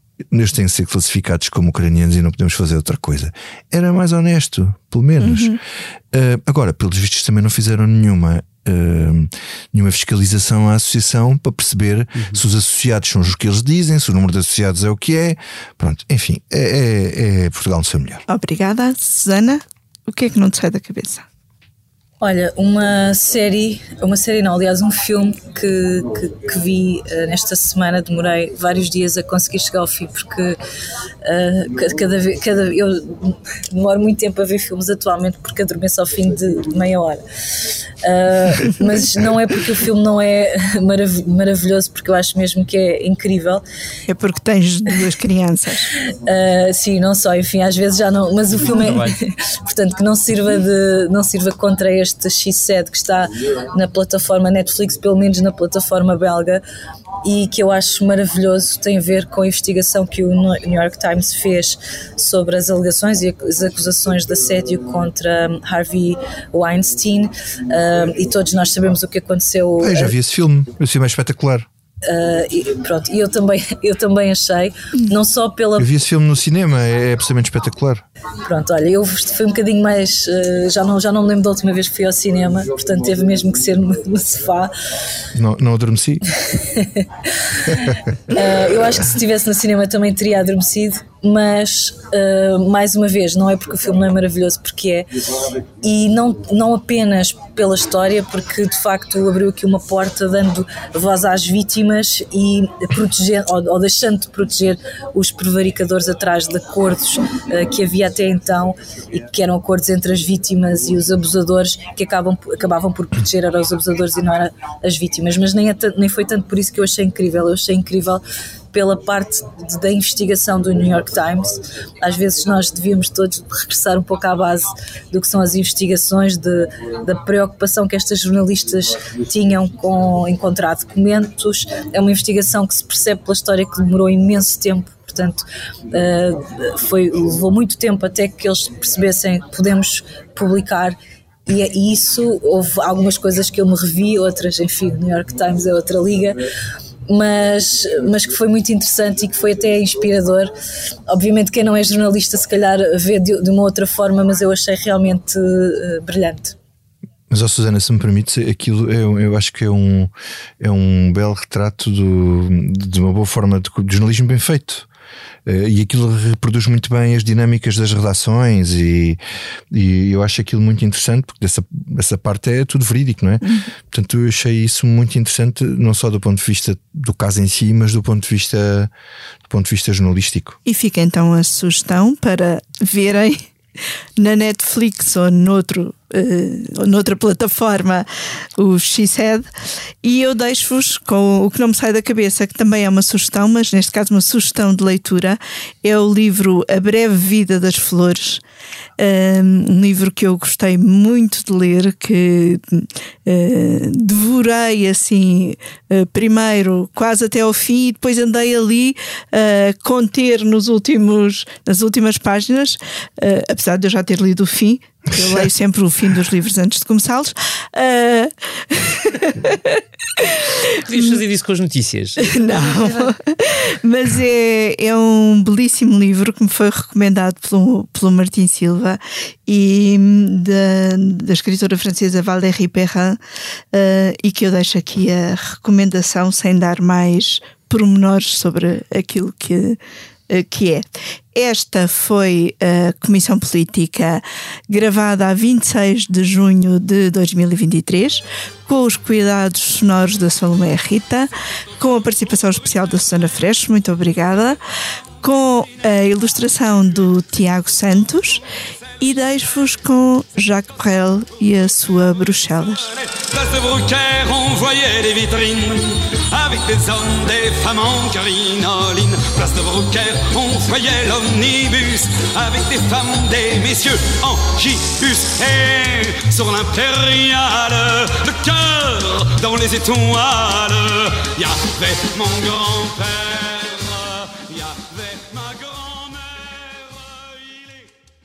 eles têm que ser classificados como ucranianos e não podemos fazer outra coisa. Era mais honesto, pelo menos. Uhum. Uh, agora, pelos vistos, também não fizeram nenhuma uh, nenhuma fiscalização à associação para perceber uhum. se os associados são os que eles dizem, se o número de associados é o que é. Pronto, enfim, é, é, é Portugal no seu melhor. Obrigada, Susana. O que é que não te sai da cabeça? Olha, uma série, uma série não, aliás, um filme que, que, que vi uh, nesta semana, demorei vários dias a conseguir chegar ao fim, porque uh, cada vez, cada, eu demoro muito tempo a ver filmes atualmente porque adormeço ao fim de, de meia hora. Uh, mas não é porque o filme não é marav maravilhoso, porque eu acho mesmo que é incrível. É porque tens duas crianças. sim, não só, enfim, às vezes já não, mas o filme é, portanto, que não sirva, de, não sirva contra este este X7 que está na plataforma Netflix, pelo menos na plataforma belga, e que eu acho maravilhoso, tem a ver com a investigação que o New York Times fez sobre as alegações e as acusações de assédio contra Harvey Weinstein, uh, e todos nós sabemos o que aconteceu. Eu já vi esse filme, esse filme é espetacular. Uh, e, pronto, eu também, eu também achei, não só pela. Eu vi esse filme no cinema, é, é absolutamente espetacular. Pronto, olha, eu fui um bocadinho mais. Uh, já, não, já não me lembro da última vez que fui ao cinema, portanto teve mesmo que ser no, no sofá. Não, não adormeci? uh, eu acho que se estivesse no cinema também teria adormecido, mas mais uma vez, não é porque o filme não é maravilhoso, porque é, e não, não apenas pela história, porque de facto abriu aqui uma porta dando voz às vítimas e proteger, ou, ou deixando de proteger os prevaricadores atrás de acordos uh, que havia até então e que eram acordos entre as vítimas e os abusadores que acabam, acabavam por proteger eram os abusadores e não eram as vítimas. Mas nem, é nem foi tanto por isso que eu achei incrível. Eu achei incrível pela parte de, da investigação do New York Times. Às vezes nós devíamos todos regressar um pouco à base do que são as investigações, de, da preocupação que estas jornalistas tinham com encontrar documentos. É uma investigação que se percebe pela história que demorou imenso tempo portanto uh, foi, levou muito tempo até que eles percebessem que podemos publicar e, e isso houve algumas coisas que eu me revi, outras, enfim, New York Times é outra liga, mas, mas que foi muito interessante e que foi até inspirador. Obviamente, quem não é jornalista, se calhar vê de, de uma outra forma, mas eu achei realmente uh, brilhante. Mas, oh, Susana, se me permite, aquilo eu, eu acho que é um, é um belo retrato do, de uma boa forma de, de jornalismo bem feito. Uh, e aquilo reproduz muito bem as dinâmicas das redações e, e eu acho aquilo muito interessante porque dessa, essa parte é tudo verídico, não é? Uhum. Portanto, eu achei isso muito interessante, não só do ponto de vista do caso em si, mas do ponto de vista, do ponto de vista jornalístico. E fica então a sugestão para verem na Netflix ou noutro, uh, noutra plataforma o X-Head e eu deixo-vos com o que não me sai da cabeça, que também é uma sugestão, mas neste caso uma sugestão de leitura, é o livro A Breve Vida das Flores, um livro que eu gostei muito de ler, que uh, devorei assim, uh, primeiro quase até ao fim, e depois andei ali a uh, conter nos últimos, nas últimas páginas, apesar de eu já ter lido o fim, eu leio sempre o fim dos livros antes de começá-los. Uh... Podias fazer isso com as notícias. Não, mas é, é um belíssimo livro que me foi recomendado pelo, pelo Martim Silva e da, da escritora francesa Valérie Perrin uh, e que eu deixo aqui a recomendação sem dar mais pormenores sobre aquilo que que é. Esta foi a Comissão Política gravada a 26 de junho de 2023, com os cuidados sonoros da Salomé Rita, com a participação especial da Susana Freixo, muito obrigada, com a ilustração do Tiago Santos e deixo-vos Jacques Brel e a sua Bruxelas. Place Brucaire, on voyait les vitrines avec des hommes, des femmes en crinoline. Place de Brucaire, on voyait l'omnibus avec des femmes, des messieurs en gibus. Et sur l'impériale, le cœur dans les étoiles, il y avait mon grand-père.